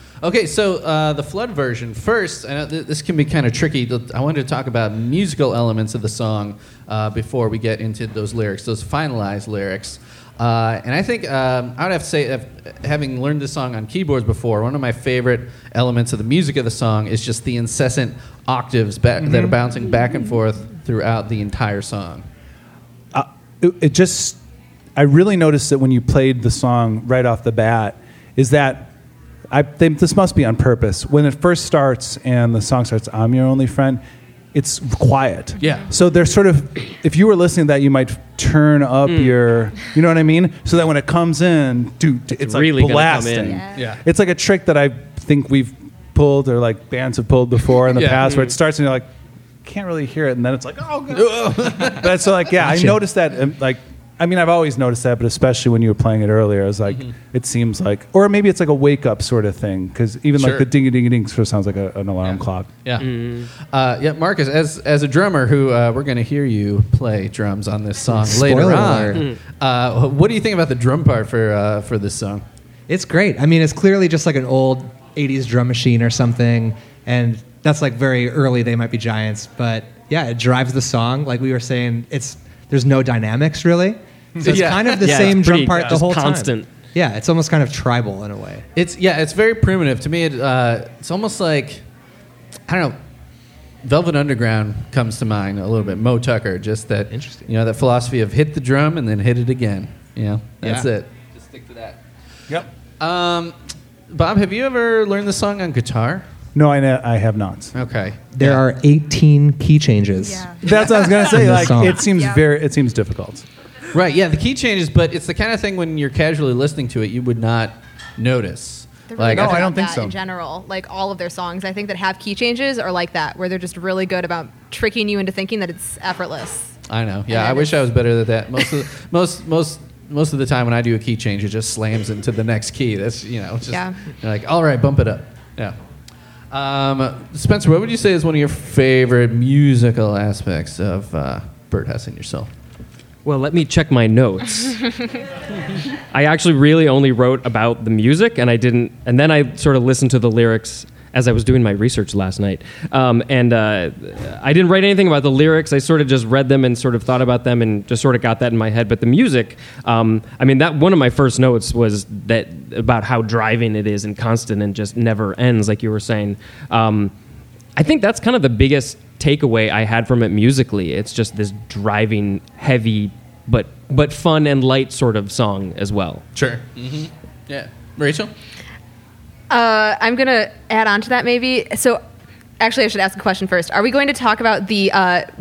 Okay, so uh, the flood version first. I know th- this can be kind of tricky. but I wanted to talk about musical elements of the song uh, before we get into those lyrics, those finalized lyrics. Uh, and I think um, I would have to say, if, having learned this song on keyboards before, one of my favorite elements of the music of the song is just the incessant octaves ba- that are bouncing back and forth throughout the entire song. it, it just I really noticed that when you played the song right off the bat is that I think this must be on purpose. When it first starts and the song starts, "I'm your only friend," it's quiet. Yeah. So they're sort of, if you were listening to that, you might turn up your, you know what I mean, so that when it comes in, dude, it's, like really gonna come blasting. in. Yeah. It's like a trick that I think we've pulled or like bands have pulled before in the Yeah. past, where it starts and you're like, can't really hear it, and then it's like, oh god. But so like, yeah, I Gotcha. noticed that. um, Like, I mean, I've always noticed that, but especially when you were playing it earlier, I was like, it seems like, or maybe it's like a wake up sort of thing, because even Sure. like the ding a ding a ding sort of sounds like a, an alarm Yeah. clock. Yeah. Uh, yeah, Marcus, as, as a drummer who uh, we're going to hear you play drums on this song Spoiler later on, alert. uh, what do you think about the drum part for, uh, for this song? It's great. I mean, it's clearly just like an old 80s drum machine or something. And that's like very early, they might be giants. But yeah, it drives the song. Like we were saying, it's there's no dynamics really. So it's Yeah. kind of the Yeah, same it's pretty drum part the just whole constant. time. Yeah, it's almost kind of tribal in a way. It's, yeah, it's very primitive. To me, it, uh, it's almost like, I don't know, Velvet Underground comes to mind a little bit. Mo Tucker, just that, Interesting. you know, that philosophy of hit the drum and then hit it again. You know, that's Yeah. it. Just stick to that. Yep. Um, Bob, have you ever learned the song on guitar? No, I ne- I have not. Okay. There are 18 key changes. Yeah. That's what I was gonna In say. the Like, song. it seems Yeah. very, it seems difficult. Right, yeah, the key changes, but it's the kind of thing when you're casually listening to it, you would not notice. They're really No, good I about don't think that so. In general, like all of their songs, I think that have key changes are like that, where they're just really good about tricking you into thinking that it's effortless. I know. Yeah, I And wish I was better at that. Most of the, most most most of the time when I do a key change, it just slams into the next key. That's you know, it's just Yeah. you're like, all right, bump it up. Yeah. Um, Spencer, what would you say is one of your favorite musical aspects of uh, Birdhouse in Your Soul? Well, let me check my notes. I actually really only wrote about the music, and I didn't. And then I sort of listened to the lyrics as I was doing my research last night. Um, and uh, I didn't write anything about the lyrics. I sort of just read them and sort of thought about them, and just sort of got that in my head. But the music, um, I mean, that one of my first notes was that about how driving it is and constant and just never ends, like you were saying. Um, I think that's kind of the biggest takeaway I had from it musically. It's just this driving, heavy but but fun and light sort of song as well. Sure. hmm Yeah. Rachel? Uh, I'm gonna add on to that maybe. So, actually, I should ask a question first. Are we going to talk about the? Uh,